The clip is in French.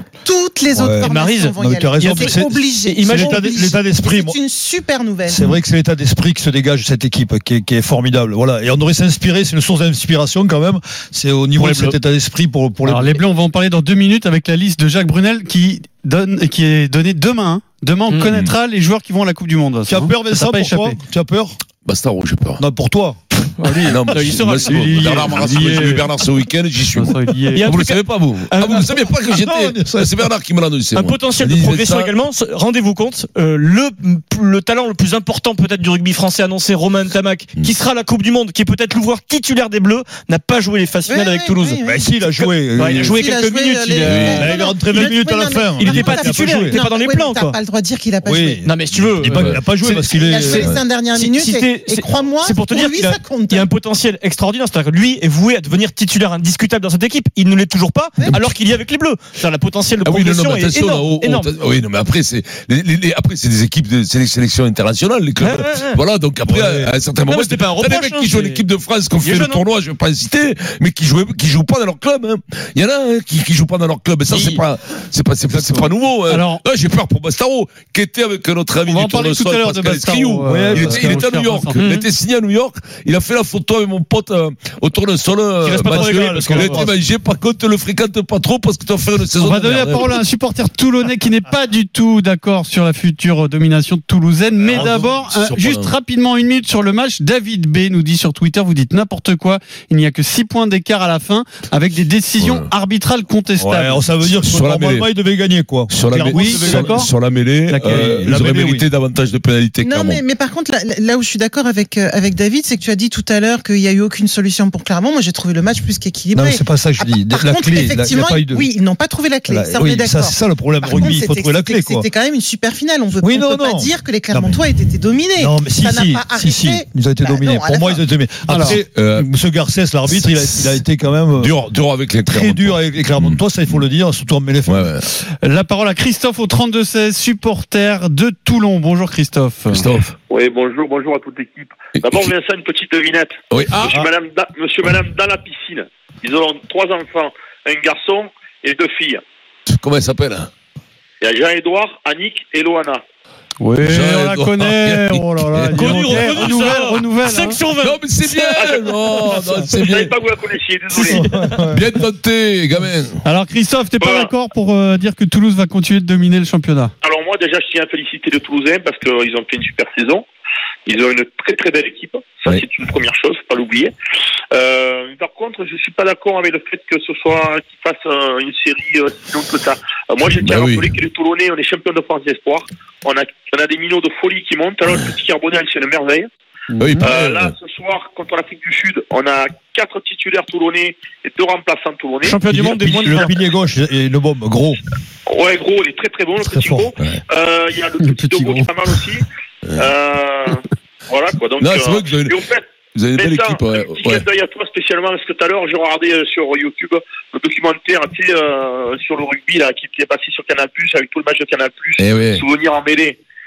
toutes les autres Ouais. formations Maryse, vont non, y mais tu as aller. raison, C'est c'est- c'est obligé. l'état Obligé. d- l'état d'esprit, Et moi. C'est une super nouvelle. C'est vrai que c'est l'état d'esprit qui se dégage de cette équipe, qui est, qui est formidable. Voilà. Et on devrait s'inspirer, c'est une source d'inspiration quand même. C'est au niveau Pour les de cet Bleus. état d'esprit pour, pour les. Alors les Bleus, on va en parler dans deux minutes avec la liste de Jacques Brunel qui donne, qui est donnée demain. hein. Demain, on Mhm. connaîtra les joueurs qui vont à la Coupe du Monde. tu as hein. peur, Ça Vincent, t'a pas pour toi échappé. Tu as peur Bastard, oh, j'ai peur. Non, pour toi. Non, mais il c'est- sera- moi, c'est il bon. y est, Bernard Maras, il y moi, j'ai est. vu Bernard ce week-end, j'y suis. moi. Vincent, il y est. Il y a un Ah, vous le truc- savez pas, vous Ah, Vous ne saviez pas que j'étais. C'est Bernard qui me l'a annoncé. un moi. potentiel de Il disait progression ça. également. Ce- Rendez-vous compte, euh, le, le talent le plus important peut-être du rugby français annoncé, Romain Tamac, Mm. qui sera à la Coupe du Monde, qui est peut-être l'ouvreur titulaire des Bleus, n'a pas joué les phases finales Oui, avec oui, Toulouse. oui, oui. Bah si, il a joué. Ouais, il a joué Il a quelques joué, euh, minutes. les- il est- non, il est non, rentré 20 non, minutes à la non, fin. non, Il par était contre, pas t'as titulaire, joué. il était pas Non, dans les ouais, mais plans, T'as quoi. pas le droit de dire qu'il a pas Oui. joué. Non mais si tu veux, Il a pas- euh, il a pas joué c'est- parce qu'il Il est. a joué les cinq dernières si- minutes si t'es- et- et c'est- crois-moi, c'est pour te dire lui qu'il a- ça compte. il y a un potentiel extraordinaire. C'est-à-dire que lui est voué à devenir titulaire indiscutable dans cette équipe. Il ne l'est toujours pas, Ouais. alors qu'il y est avec les Bleus. C'est-à-dire la potentiel de Ah oui, non, progression non, mais est attention, là, énorme. oh, oh, énorme. t'as- oui, non, mais après, c'est, les, les- les- après, c'est des équipes de c'est des sélections internationales, les clubs. Ah Ouais, ouais, ouais. Voilà, donc après, à un certain Non, moment, mais c'était pas un t'as des reproche, mecs hein, qui jouent c'est- l'équipe de France, qui ont Il est fait le jeune, hein. tournoi, je vais pas inciter, mais qui jouent, qui jouent pas dans leur club, hein. Il y en a, hein, qui, qui jouent pas dans leur club. Et ça, Oui. c'est pas, c'est pas, c'est pas, c'est pas nouveau, hein. Alors- Là, j'ai peur pour Bastaro, qui était avec notre ami On va du en parler tournoi tout à l'heure de Pascal Bastaro, Escriou. ouais, il, était, Pascal, il était à cher New York. Vincent. Il Mhm. était signé à New York. Il a fait la photo avec mon pote, euh, au tournoi-sol, euh, Qui reste pas trop Pascal. réglé, parce qu'on Il a l'embrasse. dit, ben, j'ai pas contre, le fréquente pas trop, parce que t'as fait une saison. On va de donner la merde. parole à un supporter toulonnais qui n'est pas du tout d'accord sur la future domination toulousaine. Mais Alors, d'abord, c'est euh, surprenant. juste rapidement, une minute sur le match. David B nous dit sur Twitter, vous dites n'importe quoi. Il n'y a que 6 points d'écart à la fin avec des décisions Ouais. arbitrales contestables. Ouais, alors ça veut dire que Sur la normalement, mêlée. il devait gagner, quoi. Sur la, Clairement, mêlée, il devait sur, gagner. sur la mêlée, Laquelle euh, La ils auraient mêlée, mérité davantage de pénalités. Non, clairement. mais, mais par contre, là, là où je suis d'accord avec, euh, avec David, c'est que tu as dit tout à l'heure qu'il n'y a eu aucune solution pour Clermont. Moi, j'ai trouvé le match Non, plus mais qu'équilibré. c'est pas ça que je Ah, dis. par La contre, clé, la- il n'y effectivement, a pas eu de. oui, ils n'ont pas trouvé la clé. Voilà, ça, on oui, est ça, d'accord. c'est ça le problème. Par rugby, il c'était- faut trouver la clé, c'était- quoi. C'était quand même une super finale. On ne Oui, non, peut pas non. dire que les Clermontois étaient dominés. Non, mais si, ça n'a si, pas arrêté. si, si, ils ont été Bah, dominés. non, à Pour la moi, fin. ils ont été dominés. Après, Euh, M. Garcès, l'arbitre, il a, il a été quand même euh, dur, dur avec les très Clermontois. dur avec les Clermontois, ça, il faut le dire, surtout en mêlée. Mm. Ouais, ouais. La parole à Christophe au 32-16, supporter de Toulon. Bonjour Christophe. Christophe. Oui, bonjour, bonjour à toute l'équipe. D'abord, Vincent, une petite devinette. Oui. Ah, Monsieur, madame, Da- monsieur, madame, dans la piscine, ils auront trois enfants. un garçon et deux filles. Comment elle s'appelle hein Il y a Jean-Édouard, Annick et Loana. Oui, on la Jean-Edouard connaît. Pierre-Nick. Oh là là. dis Connu, donc. Eh, reconnu, ça. renouvelle, renouvelle. hein. 5 sur 20. Non, mais c'est bien Non, non, c'est Je ne bien. savais pas que vous la connaissiez, désolé. Bien tenté, gamin. Alors Christophe, t'es pas Voilà. d'accord pour euh, dire que Toulouse va continuer de dominer le championnat Alors moi déjà je tiens à féliciter les Toulousains parce qu'ils ont fait une super saison. Ils ont une très très belle équipe. Ça Oui. c'est une première chose, faut pas l'oublier. Euh, par contre, je suis pas d'accord avec le fait que ce soit qu'ils fassent euh, une série euh, si longue que ça. Euh, moi je tiens Bah à oui. rappeler que les Toulonnais, on est champion de France d'espoir. On a, on a des minots de folie qui montent. Alors le petit Carbonel c'est une merveille. Oui, Euh, pareil. là ce soir contre l'Afrique du Sud, on a quatre titulaires Toulonnais et deux remplaçants Toulonnais. Champion du Il- monde des il- moins de Le 20. pilier gauche et le bombe, gros. Ouais gros, il est très très bon le Très petit fort. gros. Euh, Il y a le, petit petit Dogo qui est pas mal aussi. Euh, voilà quoi. Donc, Non, euh, c'est vrai que vous avez- et au fait, Vous avez une belle Vincent, équipe. Ouais. petit clin ouais. d'œil à toi spécialement parce que tout à l'heure j'ai regardé euh, sur YouTube le documentaire tu sais, euh, sur le rugby là qui qui est passé sur Canal Plus avec tout le match de Canal Plus. Eh oui. Souvenir en mêlée.